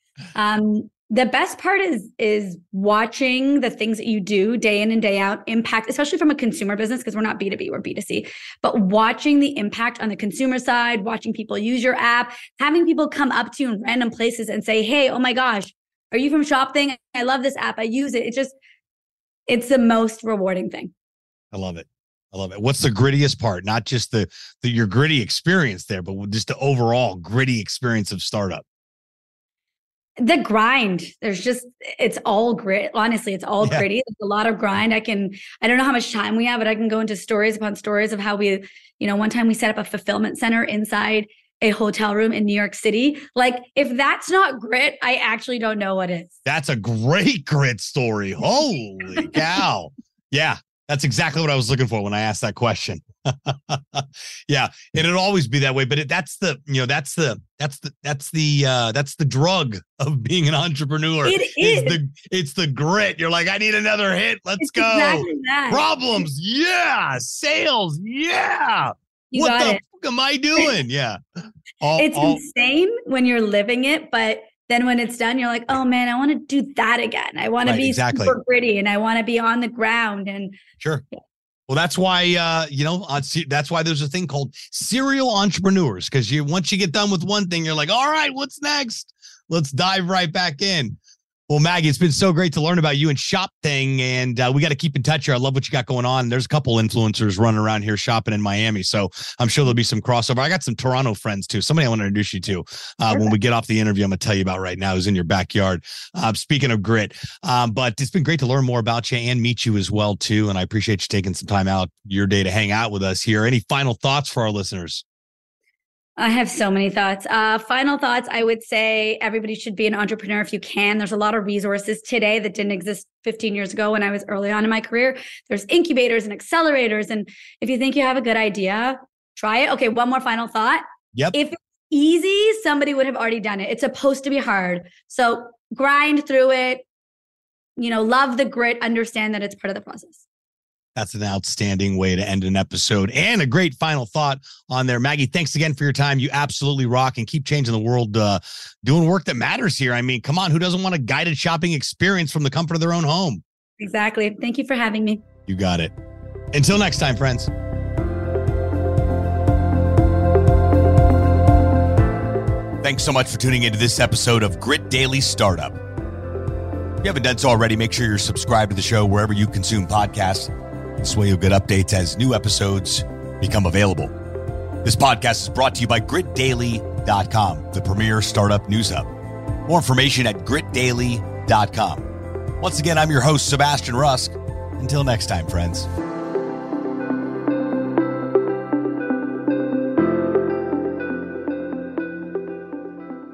Um, the best part is is watching the things that you do day in and day out impact especially from a consumer business because we're not b2b we're b2c but watching the impact on the consumer side watching people use your app having people come up to you in random places and say hey oh my gosh are you from ShopThing i love this app i use it. It's just it's the most rewarding thing. I love it. I love it. What's the grittiest part? Not just the, the your gritty experience there, but just the overall gritty experience of startup the grind there's just it's all grit honestly it's all yeah. gritty there's a lot of grind. I can i don't know how much time we have but i can go into stories upon stories of how we you know one time we set up a fulfillment center inside a hotel room in new york city. Like if that's not grit i actually don't know what is. That's a great grit story. Holy cow. Yeah that's exactly what i was looking for when i asked that question yeah, and it'll always be that way. But it, that's the you know that's the that's the that's the uh that's the drug of being an entrepreneur. It is. The it's the grit. You're like, I need another hit. Let's it's go. Exactly Problems, yeah. Sales, yeah. You what the it. fuck am I doing? Yeah. All, it's all, insane when you're living it, but then when it's done, you're like, oh man, I want to do that again. I want right, to be exactly. super gritty and I want to be on the ground and sure. Yeah. Well, that's why uh, you know that's why there's a thing called serial entrepreneurs because you once you get done with one thing, you're like, all right, what's next? Let's dive right back in. Well, Maggie, it's been so great to learn about you and shop thing, and uh, we got to keep in touch here. I love what you got going on. There's a couple influencers running around here shopping in Miami, so I'm sure there'll be some crossover. I got some Toronto friends too. Somebody I want to introduce you to uh, when we get off the interview. I'm gonna tell you about right now. Who's in your backyard? Uh, speaking of grit, um, but it's been great to learn more about you and meet you as well too. And I appreciate you taking some time out your day to hang out with us here. Any final thoughts for our listeners? I have so many thoughts. Uh, final thoughts I would say everybody should be an entrepreneur if you can. There's a lot of resources today that didn't exist 15 years ago when I was early on in my career. There's incubators and accelerators. And if you think you have a good idea, try it. Okay, one more final thought. Yep. If it's easy, somebody would have already done it. It's supposed to be hard. So grind through it. You know, love the grit, understand that it's part of the process. That's an outstanding way to end an episode and a great final thought on there. Maggie, thanks again for your time. You absolutely rock and keep changing the world, uh, doing work that matters here. I mean, come on, who doesn't want a guided shopping experience from the comfort of their own home? Exactly. Thank you for having me. You got it. Until next time, friends. Thanks so much for tuning into this episode of Grit Daily Startup. If you haven't done so already, make sure you're subscribed to the show wherever you consume podcasts. This way you'll get updates as new episodes become available. This podcast is brought to you by gritdaily.com, the premier startup news hub. More information at gritdaily.com. Once again, I'm your host, Sebastian Rusk. Until next time, friends.